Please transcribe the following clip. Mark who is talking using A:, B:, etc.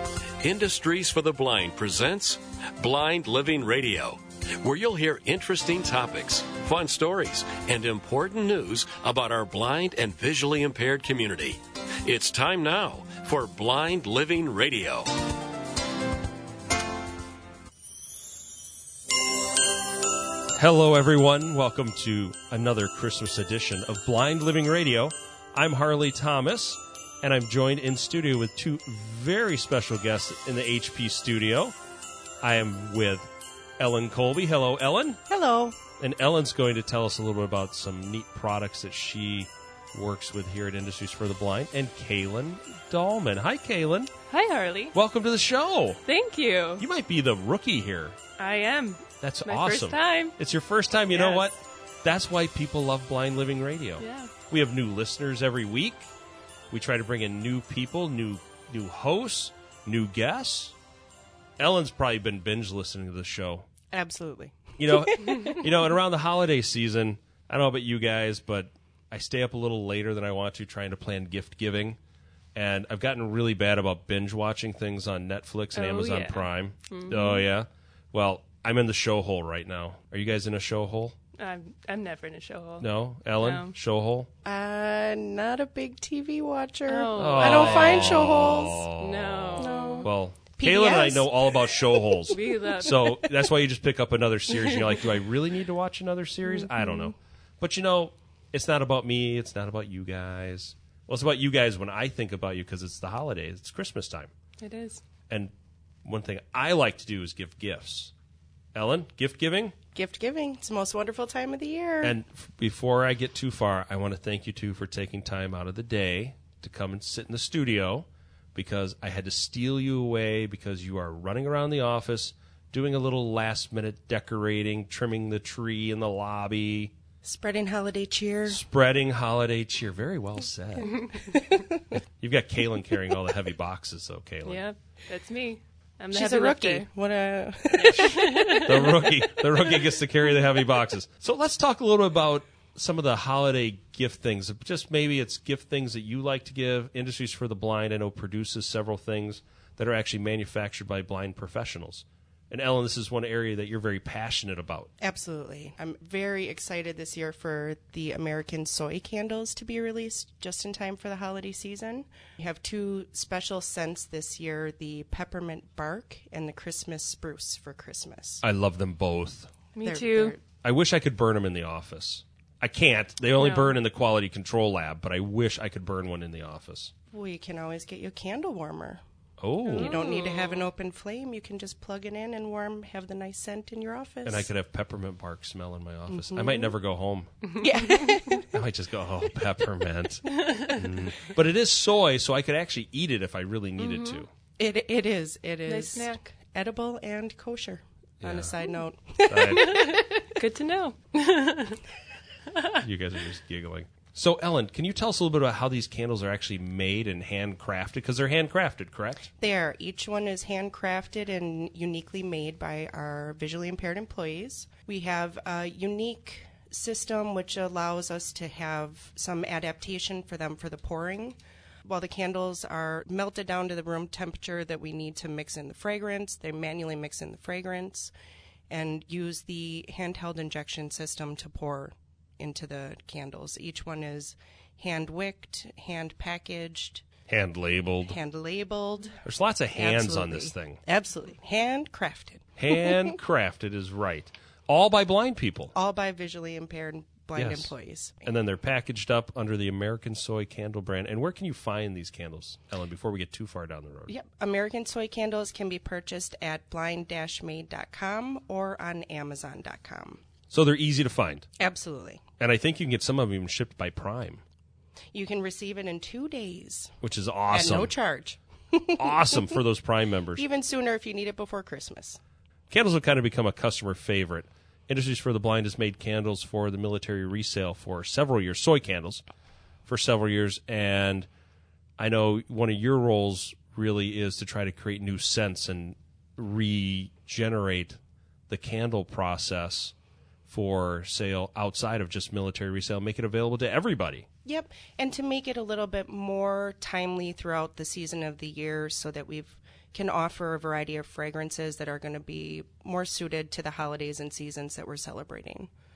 A: Industries for the Blind presents Blind Living Radio, where you'll hear interesting topics, fun stories, and important news about our blind and visually impaired community. It's time now for Blind Living Radio.
B: Hello, everyone. Welcome to another Christmas edition of Blind Living Radio. I'm Harley Thomas, and I'm joined in studio with two very special guests in the HP studio. I am with Ellen Colby. Hello, Ellen.
C: Hello.
B: And Ellen's going to tell us a little bit about some neat products that she works with here at Industries for the Blind. And Kaylin Dahlman. Hi, Kaylin.
D: Hi, Harley.
B: Welcome to the show.
D: Thank you.
B: You might be the rookie here.
D: I am.
B: That's
D: My
B: awesome.
D: first time.
B: It's your first time. You know
D: Yes.
B: what? That's why people love Blind Living Radio.
D: Yeah.
B: We have new listeners every week. We try to bring in new people, new new hosts, new guests. Ellen's probably been binge listening to the show.
C: Absolutely.
B: You know, you know, and around the holiday season, I don't know about you guys, but I stay up a little later than I want to trying to plan gift giving. And I've gotten really bad about binge watching things on Netflix and
D: Oh,
B: Amazon
D: yeah. Mm-hmm.
B: Prime. Oh yeah. Well, I'm in the show hole right now. Are you guys in a show hole?
D: I'm, I'm never in a show hole.
B: No, Ellen,
D: No.
B: show hole.
C: Uh, not a big TV watcher.
D: Oh.
C: I don't find show holes.
D: No.
C: No.
B: Well, Kayla and I
C: PBS?
B: know all about show holes.
D: We love-
B: so that's why you just pick up another series and you're like, do I really need to watch another series? I don't know. But you know, it's not about me. It's not about you guys. Well, it's about you guys when I think about you because it's the holidays. It's Christmas time.
D: It is.
B: And one thing I like to do is give gifts. Ellen, gift giving?
C: Gift giving. It's the most wonderful time of the year.
B: And f- before I get too far, I want to thank you two for taking time out of the day to come and sit in the studio because I had to steal you away because you are running around the office doing a little last minute decorating, trimming the tree in the lobby,
C: Spreading holiday cheer.
B: spreading holiday cheer. Very well said. You've got Kaylin carrying all the heavy boxes, though, Kaylin.
D: Yep. That's me. I'm the
C: She's
D: heavy
C: a rookie.
D: lifter.
C: What a
B: the rookie the rookie gets to carry the heavy boxes. So let's talk a little bit about some of the holiday gift things. Just maybe it's gift things that you like to give. Industries for the Blind I know produces several things that are actually manufactured by blind professionals. And Ellen, this is one area that you're very passionate about.
C: absolutely. I'm very excited this year for the American soy candles to be released just in time for the holiday season. We have two special scents this year: the peppermint bark and the Christmas spruce for Christmas.
B: I love them both.
D: Me
C: They're-
D: too.
C: they're-
B: I wish I could burn them in the office. I can't. They only burn in the quality control lab, but I wish I could burn one in the office.
C: We can always get you a candle warmer.
B: Oh.
C: You don't need to have
D: Oh.
C: an open flame. You can just plug it in and warm, have the nice scent in your office.
B: And I could have peppermint bark smell in my office. I might never go home. I might just go, oh, peppermint. Mm. But it is soy, so I could actually eat it if I really needed to.
C: It it is it is
D: Nice snack.
C: edible and kosher. On a side note, Mm-hmm.
B: I-
D: Good to know.
B: you guys are just giggling. So, Ellen, can you tell us a little bit about how these candles are actually made and handcrafted? Because they're handcrafted, correct?
C: they are each one is handcrafted and uniquely made by our visually impaired employees. We have a unique system which allows us to have some adaptation for them for the pouring. While the candles are melted down to the room temperature that we need to mix in the fragrance, they manually mix in the fragrance and use the handheld injection system to pour into the candles. Each one is hand wicked, hand packaged,
B: Hand labeled.
C: hand labeled.
B: There's lots of hands on this thing.
C: Absolutely. Handcrafted.
B: Handcrafted is right. All by blind people.
C: All by visually impaired and blind
B: Yes.
C: employees.
B: And then they're packaged up under the American Soy Candle brand. And where can you find these candles, Ellen, before we get too far down the road?
C: Yep. American soy candles can be purchased at blind-made.com or on amazon.com.
B: So they're easy to find.
C: Absolutely.
B: And I think you can get some of them shipped by Prime,
C: You can receive it in 2 days
B: which is awesome.
C: at no charge.
B: awesome for those Prime members.
C: Even sooner if you need it before Christmas.
B: Candles have kind of become a customer favorite. Industries for the Blind has made candles for the military resale for several years, soy candles for several years. And I know one of your roles really is to try to create new scents and regenerate the candle process for sale outside of just military resale, make it available to everybody.
C: Yep, and to make it a little bit more timely throughout the season of the year, so that we've can offer a variety of fragrances that are going to be more suited to the holidays and seasons that we're celebrating.